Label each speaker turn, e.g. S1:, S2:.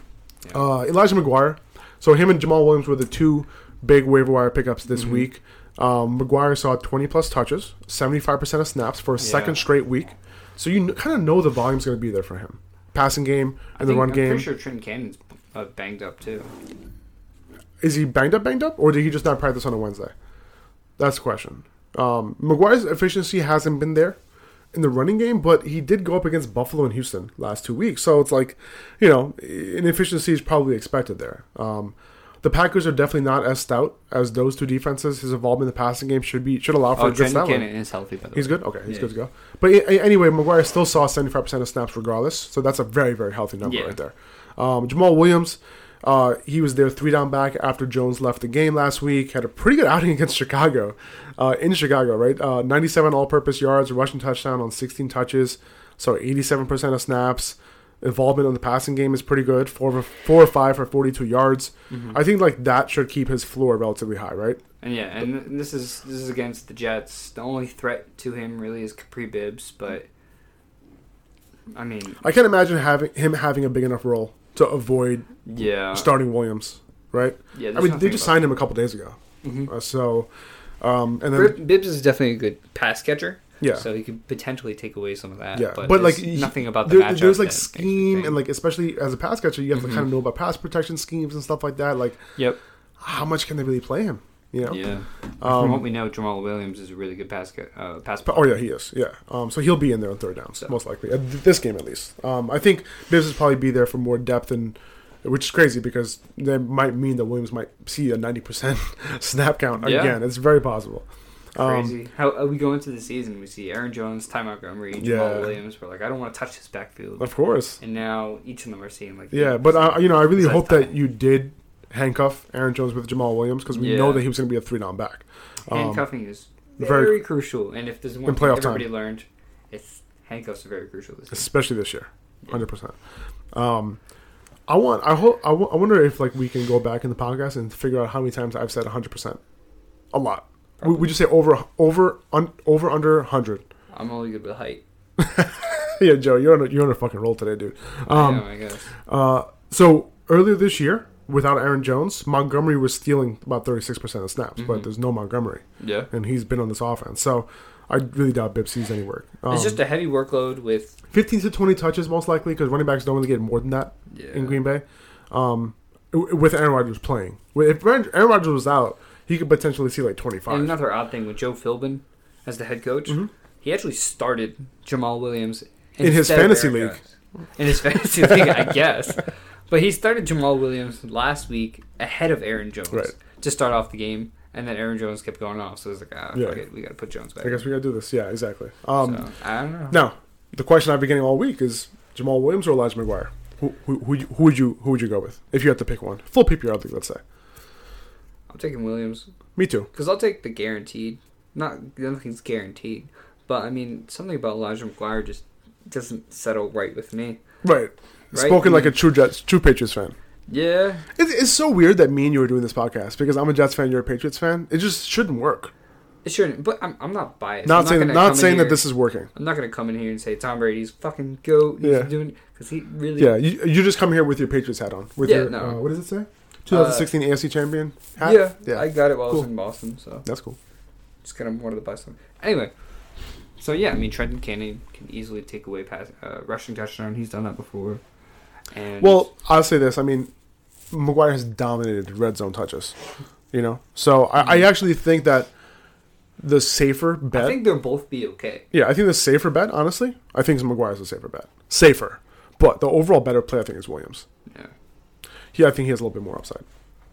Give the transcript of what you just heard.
S1: Yeah.
S2: Uh, Elijah McGuire. So him and Jamal Williams were the two big waiver wire pickups this
S1: Mm-hmm.
S2: week. Um, McGuire saw 20 plus touches, 75% of snaps for a second
S1: Yeah.
S2: straight week. So you kn- kind of know the volume's going to be there for him. Passing game
S1: I
S2: and the
S1: think-
S2: run
S1: I'm
S2: game.
S1: pretty sure Trent Cannon's uh, banged up too.
S2: Is he banged up, banged up, or did he just not practice on a Wednesday? That's the question. Um, McGuire's efficiency hasn't been there in the running game, but he did go up against Buffalo and Houston last two weeks. So it's like, you know, inefficiency is probably expected there. Um, the Packers are definitely not as stout as those two defenses. His involvement in the passing game should be should allow for
S1: Oh,
S2: a good
S1: Trent
S2: stat line.
S1: Cannon is healthy by the
S2: He's
S1: way.
S2: good. Okay, he's
S1: Yeah.
S2: good to go. But a- a- anyway, McGuire still saw seventy five percent of snaps regardless, so that's a very very healthy number
S1: Yeah.
S2: right there. Um, Jamal Williams, uh, he was their three down back after Jones left the game last week. Had a pretty good outing against Chicago, uh, in Chicago, right? Uh, ninety seven all purpose yards, a rushing touchdown on sixteen touches, so eighty seven percent of snaps. Involvement in the passing game is pretty good. Four, for- four or five for forty-two yards.
S1: Mm-hmm.
S2: I think like that should keep his floor relatively high, right?
S1: And yeah, and th- this is this is against the Jets. The only threat to him really is Capri Bibbs, but I mean,
S2: I can't imagine having him having a big enough role to avoid
S1: yeah,
S2: starting Williams, right?
S1: yeah.
S2: I mean, they just signed him a couple days ago,
S1: hmm
S2: uh, so um, and then
S1: Bibbs is definitely a good pass catcher.
S2: yeah,
S1: So he could potentially take away some of that.
S2: yeah. But,
S1: but,
S2: like
S1: there's nothing about the
S2: there-
S1: matchup.
S2: There's like
S1: that makes me
S2: scheme
S1: think-
S2: and like especially as a pass catcher, you have
S1: Mhm.
S2: to kind of know about pass protection schemes and stuff like that. Like
S1: Yep.
S2: how much can they really play him? You know.
S1: Yeah. From
S2: Um,
S1: what we know, Jamal Williams is a really good pass ca- uh, pass.
S2: But- oh yeah, he is. Yeah. Um, so he'll be in there on third downs,
S1: So-
S2: most likely. Uh, th- this game at least. Um, I think Bibbs will probably be there for more depth and, which is crazy because that might mean that Williams might see a ninety percent snap count
S1: Yeah.
S2: again. It's very possible. Um,
S1: Crazy. How uh, we go into the season, we see Aaron Jones, Ty Montgomery, Jamal
S2: Yeah.
S1: Williams. We're like, I don't want to touch this backfield.
S2: Of course.
S1: And now each of them are seeing like
S2: Yeah, but I, you know, I really
S1: Besides
S2: hope
S1: Ty.
S2: that you did handcuff Aaron Jones with Jamal Williams because we
S1: Yeah.
S2: know that he was going to be a three down back. Um,
S1: handcuffing is
S2: very-
S1: very, crucial. And if there's one
S2: In
S1: thing
S2: playoff
S1: everybody learned, it's handcuffs are very crucial. This season.
S2: especially this year,
S1: Yeah.
S2: hundred percent. Um, I want. I hope. I wo- I wonder if like we can go back in the podcast and figure out how many times I've said hundred percent. A lot. We, we just say over, over, un, over, under hundred.
S1: I'm only good with height.
S2: yeah, Joe, you're on a, you're on a fucking roll today, dude. Um,
S1: yeah, I guess.
S2: Uh, so earlier this year, without Aaron Jones, Montgomery was stealing about thirty six percent of snaps, but
S1: Mhm.
S2: there's no Montgomery.
S1: Yeah.
S2: and he's been on this offense. So I really doubt Bibb sees any work. Um,
S1: it's just a heavy workload with
S2: 15 to 20 touches most likely because running backs don't really get more than that
S1: yeah.
S2: in Green Bay. Um, w- with Aaron Rodgers playing, if Aaron Aaron Rodgers was out, he could potentially see like 25.
S1: And another odd thing with Joe Philbin as the head coach,
S2: Mhm.
S1: he actually started Jamal Williams
S2: In his
S1: instead of
S2: fantasy
S1: Aaron
S2: league.
S1: Jones. In his fantasy league, I guess. But he started Jamal Williams last week ahead of Aaron Jones
S2: Right.
S1: to start off the game, and then Aaron Jones kept going off. So it was like, ah,
S2: Yeah.
S1: fuck it, we got to put Jones back.
S2: I guess we gotta do this. Yeah, exactly. Um,
S1: so, I don't know.
S2: Now the question I've been getting all week is Jamal Williams or Elijah McGuire. Who, who, who, you- who would you who would you go with if you had to pick one? Full PPR league, let's say.
S1: I'm taking Williams
S2: Me too.
S1: because I'll take the guaranteed. Not nothing's guaranteed, but I mean something about Elijah McGuire just doesn't settle right with me.
S2: Right.
S1: Right?
S2: Spoken
S1: I
S2: like a
S1: mean-
S2: true Jets, true Patriots fan.
S1: Yeah,
S2: It's, it's so weird that me and you are doing this podcast because I'm a Jets fan, you're a Patriots fan. It just shouldn't work.
S1: it shouldn't. But I'm, I'm not biased.
S2: Not
S1: I'm
S2: saying
S1: gonna
S2: not,
S1: come in
S2: saying that
S1: here-
S2: this is working.
S1: I'm not gonna come in here and say Tom Brady's fucking goat. He's
S2: Yeah.
S1: doing because he really.
S2: Yeah, you, you just come here with your Patriots hat on. With
S1: Yeah,
S2: your,
S1: no.
S2: uh, what does it say? 2016 AFC champion hat.
S1: Yeah,
S2: yeah,
S1: I got it while I
S2: Cool.
S1: was in Boston, so
S2: that's cool.
S1: just kind of wanted to buy some. Anyway, so yeah, I mean Trenton Cannon can easily take away pass uh, rushing touchdown. He's done that before. And
S2: Well, I'll say this. I mean, McGuire has dominated red zone touches. You know, so I, I actually think that the safer bet.
S1: Mm-hmm. I think they'll both be okay.
S2: yeah, I think the safer bet. Honestly, I think McGuire's the safer bet. Safer, but the overall better play I think is Williams.
S1: Yeah.
S2: Yeah, I think he has a little bit more upside.